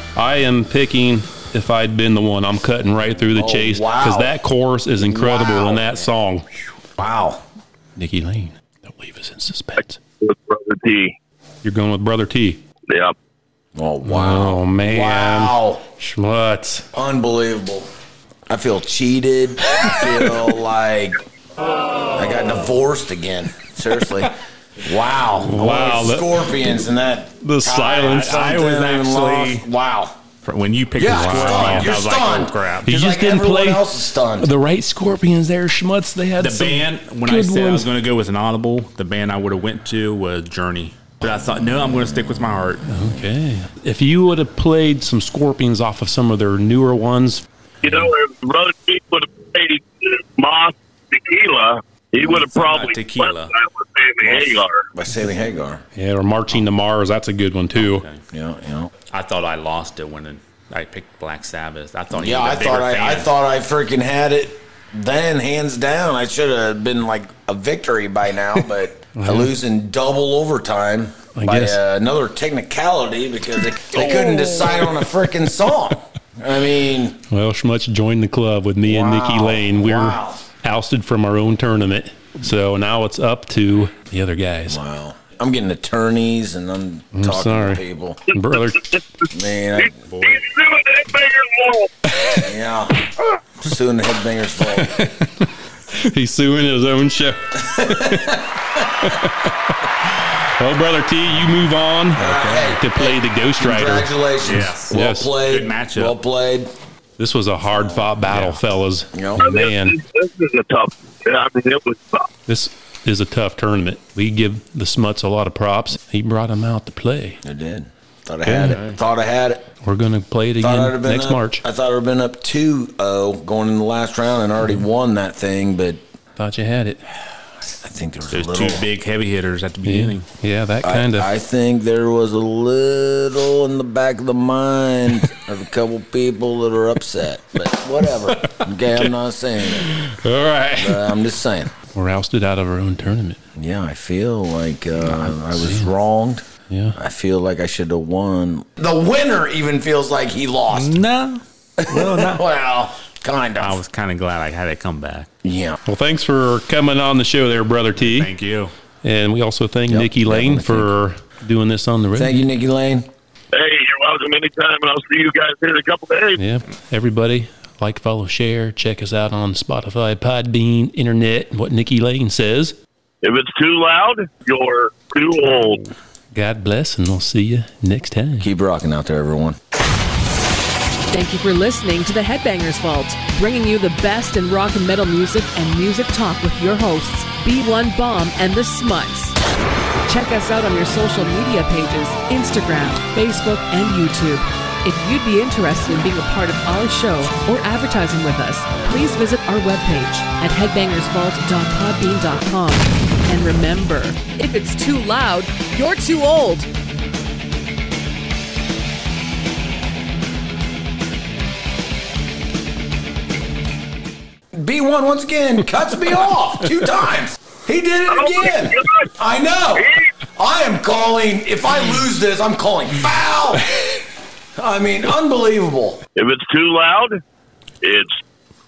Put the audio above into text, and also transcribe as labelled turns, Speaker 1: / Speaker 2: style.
Speaker 1: I am picking if I'd been the one. I'm cutting right through the
Speaker 2: Oh,
Speaker 1: chase
Speaker 2: wow.
Speaker 1: because that chorus is incredible
Speaker 2: Wow.
Speaker 1: in that song.
Speaker 2: Wow.
Speaker 1: Nikki Lane, don't leave us in suspense.
Speaker 3: with Brother T.
Speaker 1: You're going with Brother T.
Speaker 3: Yep.
Speaker 2: Oh wow.
Speaker 1: Oh, man.
Speaker 2: Wow.
Speaker 1: Schmutz.
Speaker 2: Unbelievable. I feel cheated. I feel like I got divorced again. Seriously. Wow.
Speaker 1: Wow,
Speaker 2: All these
Speaker 1: that-
Speaker 2: Scorpions and that.
Speaker 1: The silence.
Speaker 4: I was
Speaker 2: something and
Speaker 4: actually-
Speaker 2: lost. Wow.
Speaker 4: When you picked
Speaker 2: Yeah,
Speaker 4: the
Speaker 2: I'm
Speaker 4: scorpion,
Speaker 2: stunned. You're
Speaker 4: I was
Speaker 2: stunned.
Speaker 4: like, oh, crap.
Speaker 1: He
Speaker 2: Just
Speaker 1: just
Speaker 2: like
Speaker 1: didn't
Speaker 2: everyone
Speaker 1: play
Speaker 2: else is stunned.
Speaker 1: the right Scorpions there. Schmutz, they had
Speaker 4: The
Speaker 1: some
Speaker 4: band, when I
Speaker 1: good
Speaker 4: said I
Speaker 1: ones.
Speaker 4: was going to go with an audible, the band I would have went to was Journey. But I thought, no, I'm going to stick with my heart.
Speaker 1: Okay. If you would have played some Scorpions off of some of their newer ones,
Speaker 3: You know, if Brother T would have played Moss Tequila, he would have
Speaker 4: It's not
Speaker 3: probably
Speaker 4: tequila.
Speaker 3: swept that with Sammy Hagar.
Speaker 2: By Sammy Hagar.
Speaker 1: yeah, or Marching to Mars, that's a good one too.
Speaker 2: Yeah, yeah.
Speaker 4: I thought I lost it when I picked Black Sabbath. I thought he
Speaker 2: Yeah,
Speaker 4: was a
Speaker 2: I
Speaker 4: bigger
Speaker 2: thought
Speaker 4: fan.
Speaker 2: I, I thought I freaking had it then, hands down. I should have been like a victory by now, but I lose in double overtime
Speaker 1: I
Speaker 2: by
Speaker 1: guess.
Speaker 2: uh, another technicality because they, they couldn't decide on a freaking song. I mean,
Speaker 1: Well, Schmutz joined the club with me and Nikki
Speaker 2: Wow.
Speaker 1: Lane. We were
Speaker 2: Wow.
Speaker 1: ousted from our own tournament. So now it's up to the other guys.
Speaker 2: wow. I'm getting attorneys and I'm, talking
Speaker 1: sorry.
Speaker 2: to people.
Speaker 1: Brother,
Speaker 2: Man, I,
Speaker 3: He's doing that bigger wall.
Speaker 2: yeah. Suing the headbangers fault.
Speaker 1: he's suing his own show. well, Brother T, you move on
Speaker 2: right.
Speaker 1: to play the Ghost Rider.
Speaker 2: Congratulations.
Speaker 4: Yes.
Speaker 2: Well
Speaker 1: Yes.
Speaker 2: played.
Speaker 4: Good matchup.
Speaker 2: Well played.
Speaker 1: This was a hard fought battle, fellas.
Speaker 2: Yeah.
Speaker 1: Man,
Speaker 3: This is a tough. I mean, it was tough.
Speaker 1: this is a tough tournament. We give the Smuts a lot of props. He brought them out to play.
Speaker 2: I did. Thought I had it. Thought I had it.
Speaker 1: We're going to play it
Speaker 2: Thought I'd have
Speaker 1: again
Speaker 2: been
Speaker 1: next
Speaker 2: up,
Speaker 1: March.
Speaker 2: I thought I'd have been up 2-0 going in the last round and already won that thing, but
Speaker 1: Thought you had it.
Speaker 2: I think there was
Speaker 4: There's
Speaker 2: a little.
Speaker 4: two big heavy hitters at the
Speaker 1: Yeah,
Speaker 4: beginning.
Speaker 1: yeah that
Speaker 2: I-
Speaker 1: kind of.
Speaker 2: I, think there was a little in the back of the mind of a couple people that are upset, but whatever. Okay, I'm not saying it.
Speaker 1: All right.
Speaker 2: Uh, I'm just saying.
Speaker 1: We're ousted out of our own tournament.
Speaker 2: Yeah, I feel like uh, I was wronged.
Speaker 1: Yeah.
Speaker 2: I feel like I should have won. The winner even feels like he lost.
Speaker 4: No. Well, not.
Speaker 2: Well, kind
Speaker 4: I
Speaker 2: of.
Speaker 4: was kind of glad I had it come back.
Speaker 2: yeah.
Speaker 1: Well, thanks for coming on the show there, Brother T.
Speaker 4: Thank you.
Speaker 1: And we also thank Nikki Lane for doing this on the radio.
Speaker 2: Thank you, Nikki Lane.
Speaker 3: Hey, you're welcome anytime, and I'll see you guys here in a couple days.
Speaker 1: Yeah. Everybody, like, follow, share. Check us out on Spotify, Podbean, Internet. What Nikki Lane says.
Speaker 3: If it's too loud, you're too old.
Speaker 1: God bless, and we'll see you next time.
Speaker 2: Keep rocking out there, everyone.
Speaker 5: Thank you for listening to The Headbangers Vault, bringing you the best in rock and metal music and music talk with your hosts, B1 Bomb and The Smuts. Check us out on your social media pages Instagram, Facebook, and YouTube. If you'd be interested in being a part of our show or advertising with us, please visit our webpage at headbangersvault.podbean.com. And remember, if it's too loud, you're too old.
Speaker 2: B1 once again cuts me off two times. He did it again. I know. I am calling. If I lose this, I'm calling foul. I mean, unbelievable.
Speaker 3: If it's too loud, it's